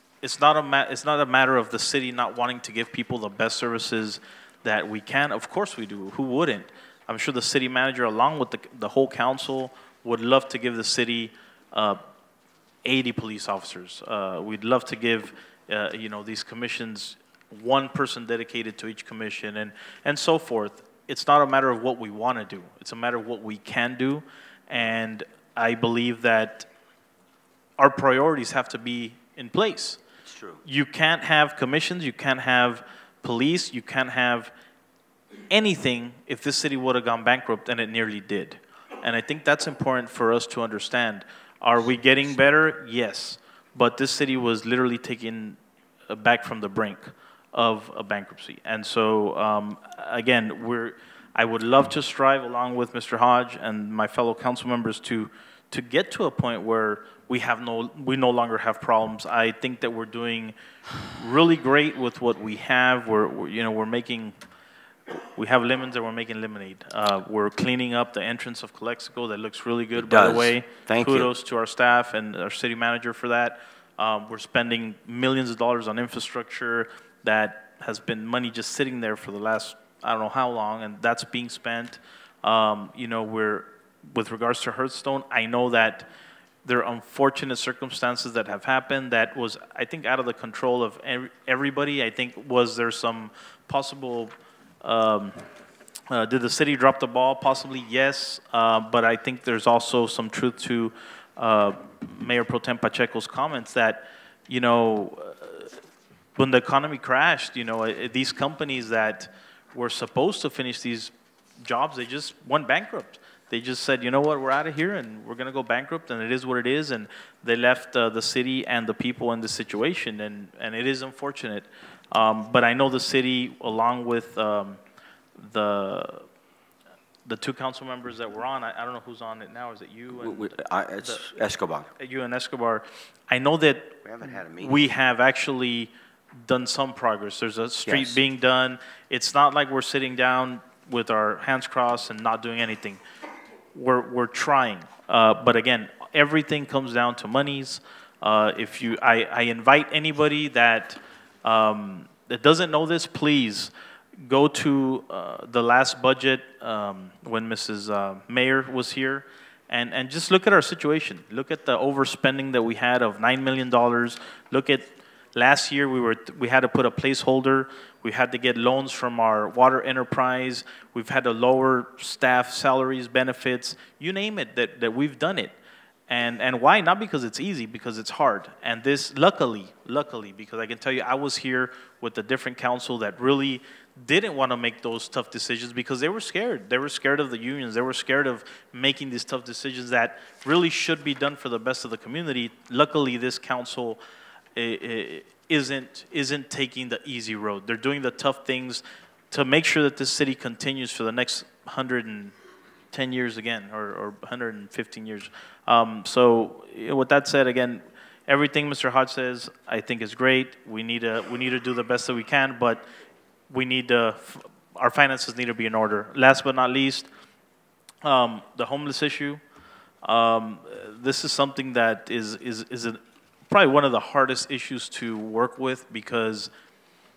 it's not a it's not a matter of the city not wanting to give people the best services that we can. Of course we do. Who wouldn't? I'm sure the city manager, along with the, the whole council, would love to give the city uh, 80 police officers. Uh, we'd love to give, uh, you know, these commissions one person dedicated to each commission and, and so forth. It's not a matter of what we want to do. It's a matter of what we can do. And I believe that our priorities have to be in place. It's true. You can't have commissions, you can't have police, you can't have anything if this city would have gone bankrupt, and it nearly did. And I think that's important for us to understand. Are we getting better? Yes. But this city was literally taken uh, back from the brink of a bankruptcy. And so, um, again, we're, I would love to strive along with Mr. Hodge and my fellow council members to, to get to a point where we have no, we no longer have problems. I think that we're doing really great with what we have. We're, we're you know, we're making, we have lemons and we're making lemonade. Uh, we're cleaning up the entrance of Calexico. That looks really good, It by does. the way. Thank you. Kudos to our staff and our city manager for that. Um, we're spending millions of dollars on infrastructure that has been money just sitting there for the last I don't know how long, and that's being spent. Um, you know, we're with regards to Hearthstone. I know that there are unfortunate circumstances that have happened that was I think out of the control of everybody. I think was there some possible. Um, uh, did the city drop the ball? Possibly, yes. Uh, but I think there's also some truth to uh, Mayor Pro Tem Pacheco's comments that, you know, when the economy crashed, you know, these companies that were supposed to finish these jobs, they just went bankrupt. They just said, you know what, we're out of here and we're going to go bankrupt and it is what it is. And they left uh, the city and the people in this situation. And, and it is unfortunate. Um, but I know the city, along with um, the the two council members that were on, I, I don't know who's on it now. Is it you? And we- I- It's Escobar. you and Escobar. I know that We haven't had a meeting. we have actually done some progress. There's a street Yes. being done. It's not like we're sitting down with our hands crossed and not doing anything. We're, we're trying. Uh, but again, everything comes down to monies. Uh, if you, I, I invite anybody that, um, that doesn't know this, please go to uh, the last budget um, when Mrs. Uh, Mayor was here and, and just look at our situation. Look at the overspending that we had of $9 million. Look at last year we, were, we had to put a placeholder. We had to get loans from our water enterprise. We've had to lower staff salaries, benefits, you name it, that, that we've done it. And, and why? Not because it's easy, because it's hard. And this, luckily, luckily, because I can tell you, I was here with a different council that really didn't want to make those tough decisions because they were scared. They were scared of the unions. They were scared of making these tough decisions that really should be done for the best of the community. Luckily, this council isn't, isn't taking the easy road. They're doing the tough things to make sure that this city continues for the next 110 years again, or, or 115 years. Um, so with that said, again, everything Mr. Hodge says, I think is great. We need to, we need to do the best that we can, but we need to, our finances need to be in order. Last but not least, um, the homeless issue. Um, this is something that is, is, is a, probably one of the hardest issues to work with because